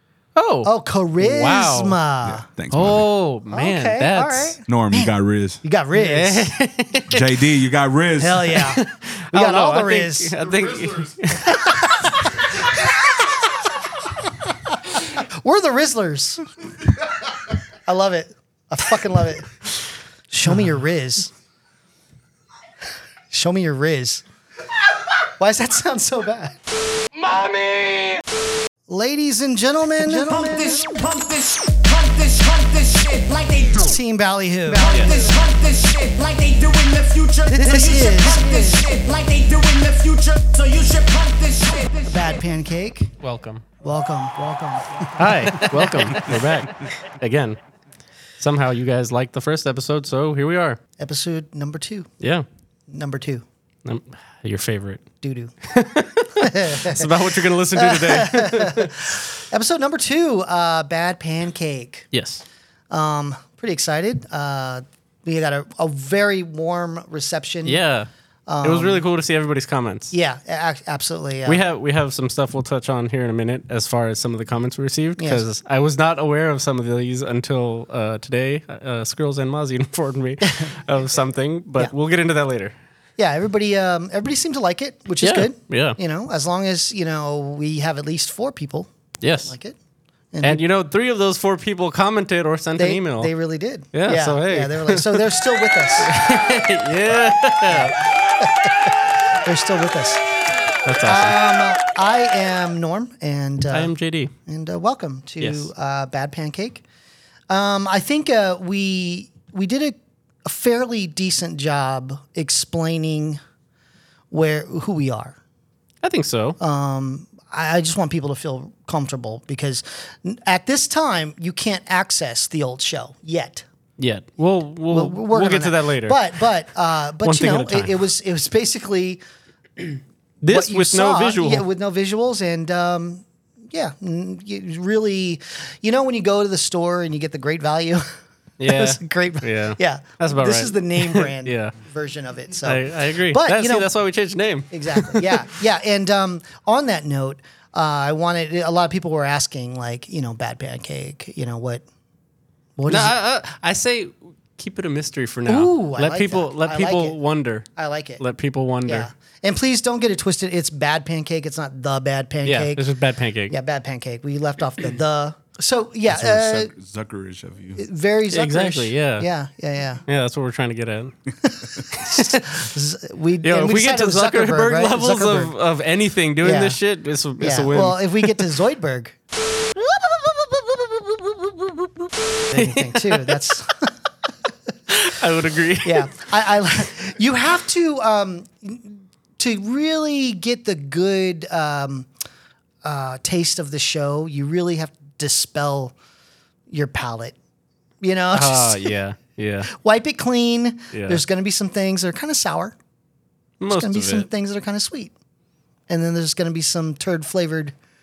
Oh. Oh, charisma. Yeah, thanks. Oh. Ah. Oh man, Okay, all that's right. Norm, you got Riz. You got Riz. JD, you got Riz. Hell yeah. We I got don't know, all I the think- Riz. I think We're the Rizzlers. I love it. I fucking love it. Show me your Riz. Show me your Riz. Why does that sound so bad? Mommy! Ladies and gentlemen, Pump this, pump this, pump this, pump this shit like they do. Team Ballyhoo. Pump this, pump this shit like they do in the future. so This you should is- pump this shit like they do in the future. So you should pump this shit. This Bad Pancake. welcome. Welcome, welcome. Hi, welcome. We're back again. Somehow you guys liked the first episode, so here we are. Episode number two. Yeah, Number two. Um, your favorite. Doo doo. It's about what you're going to listen to today. Episode number two, uh, Bad Pancake. yes. Pretty excited. Uh, we got a, a very warm reception. Yeah. it was Um, really cool to see everybody's comments. Yeah, a- ac- absolutely. Yeah. We have we have some stuff we'll touch on here in a minute as far as some of the comments we received Yes. because I was not aware of some of these until uh, today. Uh, Skrills and Mozzie informed me of something, but Yeah. we'll get into that later. yeah, everybody um, everybody seemed to like it, which is Yeah, good. yeah. You know, as long as, you know, we have at least four people Yes, like it. and you know, three of those four people commented or sent an They, email. they really did. Yeah, so hey. Yeah, they were like, so they're still with us. yeah, They're still with us. that's awesome. Um, I am Norm, and uh, I am JD. and uh, welcome to Yes. uh, Bad Pancake. Um, I think uh, we we did a, a fairly decent job explaining where who we are. I think so. Um, I, I just want people to feel comfortable because n- at this time you can't access the old show yet. Yet we'll we'll We're we'll, working on get to that, later. But but uh, One but you thing at know a time. it, it was it was basically this what you with saw, no visual. yeah, with no visuals, and um, yeah, mm, you really, you know, when you go to the store and you get the great value. Yeah. That's great. Yeah. yeah. That's about This right. is the name brand Yeah. version of it. So I, I agree. But That's- you see, know, that's why we changed the name. exactly. Yeah, yeah. And um, on that note, uh, I wanted a lot of people were asking, like, you know, bad pancake. You know what? What is? No, it? I, I, I say keep it a mystery for now. Ooh, I let like people that. let I like people it. wonder. I like it. Let people wonder. yeah. Yeah, And please don't get it twisted. It's bad pancake. It's not the bad pancake. this is bad pancake. Yeah, bad pancake. We left off the the. So yeah, uh, Zuck- Zuckerish of you. very Zuckerish. Exactly, yeah. Yeah. Yeah. Yeah, that's what we're trying to get at. Yeah. We, Yo, and if we, get to decided it was Zuckerberg, right? levels Zuckerberg. of, of anything doing Yeah. this shit, it's, a- it's a Yeah. win. Well, if we get to Zoidberg, anything too. That's I would agree. yeah. I, I you have to um to really get the good um uh taste of the show. You really have to dispel your palate. You know, Ah, just yeah, yeah. wipe it clean. Yeah. There's going to be some things that are kind of sour. Most going to be of some it. things that are kind of sweet, and then there's going to be some turd flavored,